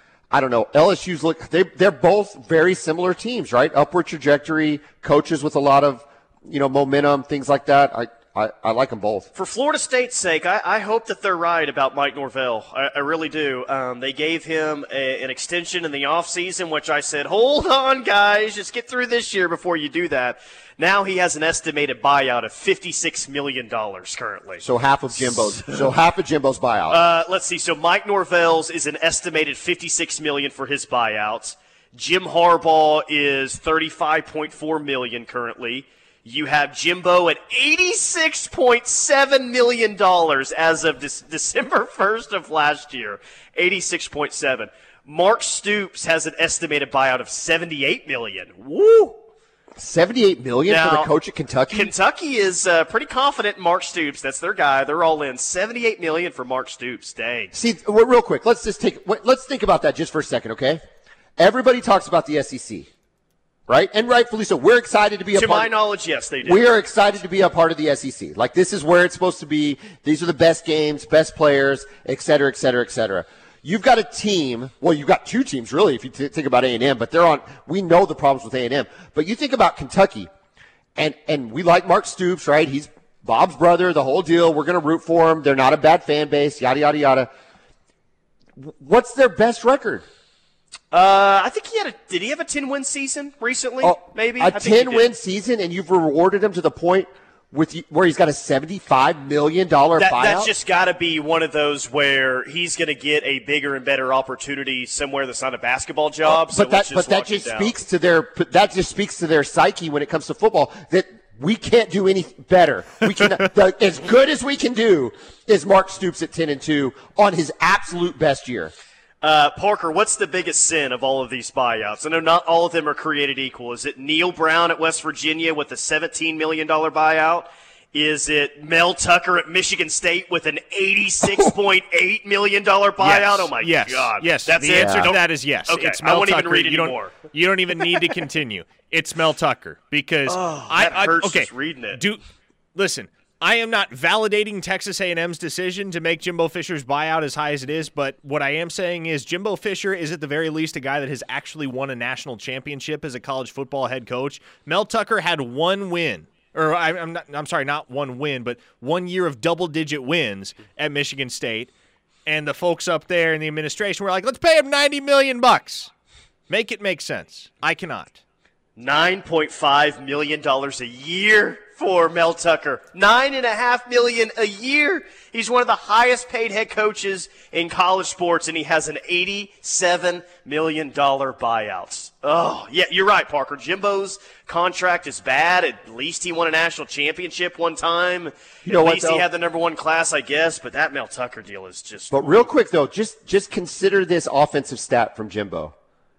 I don't know. LSU's look. They they're both very similar teams, right? Upward trajectory, coaches with a lot of you know momentum, things like that. I I, I like them both. For Florida State's sake, I, I hope that they're right about Mike Norvell. I, I really do. Um, they gave him a, an extension in the offseason, which I said, hold on, guys, just get through this year before you do that. Now he has an estimated buyout of $56 million currently. So half of Jimbo's. so half of Jimbo's buyout. Uh, let's see. So Mike Norvell's is an estimated 56 million for his buyouts. Jim Harbaugh is 35.4 million currently. You have Jimbo at $86.7 million as of this December 1st of last year. 86.7. Mark Stoops has an estimated buyout of 78 million. Woo! 78 million Now, for the coach at Kentucky. Kentucky is uh, pretty confident in Mark Stoops. That's their guy. They're all in. 78 million for Mark Stoops. Dang. See, real quick, let's just take let's think about that just for a second, okay? Everybody talks about the SEC, right? And rightfully so. We're excited to be a To part. my knowledge, yes, they do. we are excited to be a part of the SEC. Like this is where it's supposed to be. These are the best games, best players, et cetera, et cetera, et cetera. You've got a team. Well, you've got two teams really. If you th- think about A and M, but they're on. We know the problems with A and M. But you think about Kentucky, and and we like Mark Stoops, right? He's Bob's brother, the whole deal. We're going to root for him. They're not a bad fan base. Yada yada yada. What's their best record? Uh, I think he had a. Did he have a 10 win season recently? Oh, Maybe a I think he ten win season, and you've rewarded him to the point with where he's got a seventy-five million dollar That, buyout. that's just got to be one of those where he's going to get a bigger and better opportunity somewhere that's not a basketball oh, job. so but that but that just speaks to their that just speaks to their psyche when it comes to football that we can't do any better. We can the, as good as we can do is Mark Stoops at ten and two on his absolute best year. Uh, Parker, what's the biggest sin of all of these buyouts? I know not all of them are created equal. Is it Neal Brown at West Virginia with a $17 million buyout? Is it Mel Tucker at Michigan State with an $86.8 million buyout? Yes. Oh, my yes. God. Yes. That's the it? answer to that is yes. Okay, It's I Mel won't even Tucker. read you don't. You don't even need to continue. It's Mel Tucker because I, that I okay. just reading it. Do listen. I am not validating Texas A&M's decision to make Jimbo Fisher's buyout as high as it is, but what I am saying is Jimbo Fisher is at the very least a guy that has actually won a national championship as a college football head coach. Mel Tucker had one win or I, I'm not, I'm sorry, not one win, but one year of double digit wins at Michigan State. And the folks up there in the administration were like, let's pay him 90 million bucks. Make it make sense. I cannot. $9.5 million a year for Mel Tucker. Nine and a half million a year. He's one of the highest paid head coaches in college sports, and he has an $87 million buyout. Oh, yeah, you're right, Parker. Jimbo's contract is bad. At least he won a national championship one time. You know At what, least he though? had the number one class, I guess, but that Mel Tucker deal is just. But real quick though, just just consider this offensive stat from Jimbo.